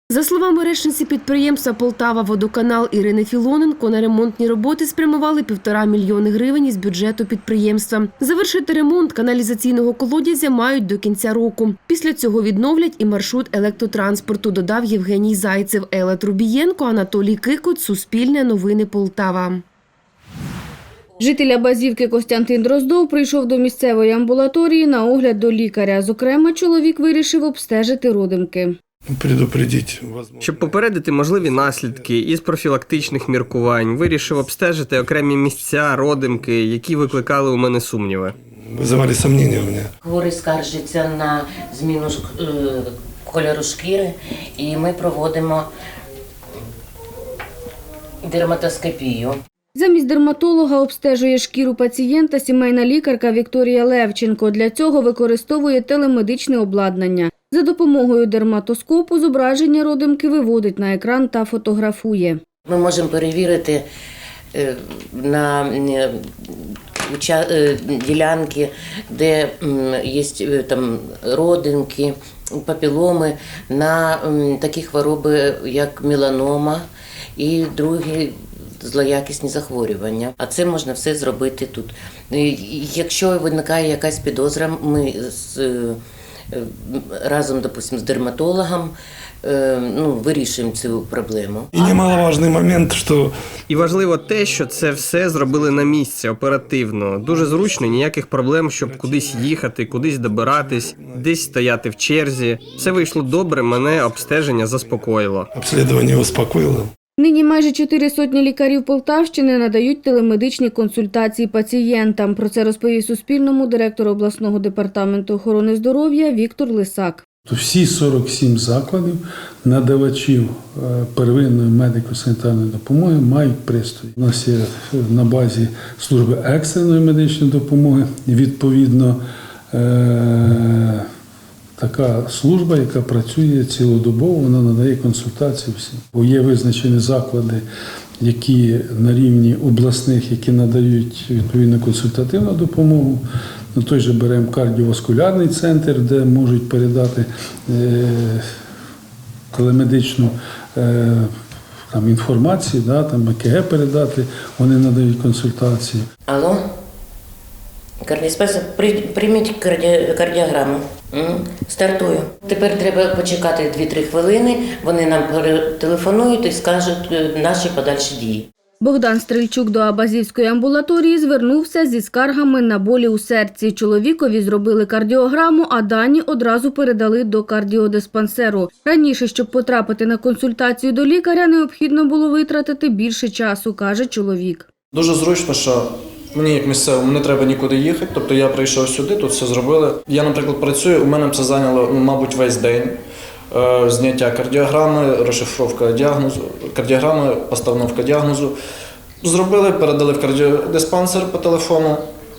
За словами речниці підприємства Полтава Водоканал Ірини Філоненко, на ремонтні роботи спрямували півтора мільйони гривень із бюджету підприємства. Завершити ремонт каналізаційного колодязя мають до кінця року. Після цього відновлять і маршрут електротранспорту, додав Євгеній Зайцев, Елла Трубієнко, Анатолій Кикут, Суспільне новини Полтава. Житель Абазівки Костянтин Дроздов прийшов до місцевої амбулаторії на огляд до лікаря. Зокрема, чоловік вирішив обстежити родимки. Щоб попередити можливі наслідки із профілактичних міркувань, вирішив обстежити окремі місця, родимки, які викликали у мене сумніви. Вызывали сомнения у меня. Хворий скаржиться на зміну е, кольору шкіри, і ми проводимо дерматоскопію. Замість дерматолога обстежує шкіру пацієнта сімейна лікарка Вікторія Левченко. Для цього використовує телемедичне обладнання. За допомогою дерматоскопу зображення родимки виводить на екран та фотографує. Ми можемо перевірити е, на е, е, ділянки, де є там родинки, папіломи, на такі хвороби, як меланома і другі злоякісні захворювання. А це можна все зробити тут. Якщо виникає якась підозра, ми з, е, е, разом, допустим, з дерматологом е, ну, вирішуємо цю проблему. И немаловажный момент, что І важливо те, що це все зробили на місці оперативно. Дуже зручно, ніяких проблем, щоб кудись їхати, кудись добиратись, десь стояти в черзі. Все вийшло добре, мене обстеження заспокоїло. обследование успокоило. Нині майже чотири сотні лікарів Полтавщини надають телемедичні консультації пацієнтам. Про це розповів Суспільному директор обласного департаменту охорони здоров'я Віктор Лисак. Всі 47 закладів надавачів е, первинної медико-санітарної допомоги мають пристрої. У нас є на базі служби екстреної медичної допомоги. Відповідно, е, така служба, яка працює цілодобово, вона надає консультації всім. Бо є визначені заклади, які на рівні обласних, які надають відповідно консультативну допомогу. Ну, той же беремо кардіоваскулярний центр, де можуть передати е, телемедичну е, там, інформацію, да, там ЕКГ передати, вони надають консультації. Алло? Кардіспеса, прийміть карді... кардіограму. Стартую. Тепер треба почекати 2-3 хвилини. Вони нам телефонують і скажуть е, наші подальші дії. Богдан Стрельчук до Абазівської амбулаторії звернувся зі скаргами на болі у серці. Чоловікові зробили кардіограму, а дані одразу передали до кардіодиспансеру. Раніше, щоб потрапити на консультацію до лікаря, необхідно було витратити більше часу, каже чоловік. Дуже зручно, що мені як місцевому не треба нікуди їхати. Тобто я прийшов сюди, тут все зробили. Я, наприклад, працюю, у мене це зайняло, ну, мабуть, весь день. Е, Зняття кардіограми, розшифровка діагнозу, кардіограми, постановка діагнозу. Зробили, передали в кардіодиспансер по телефону.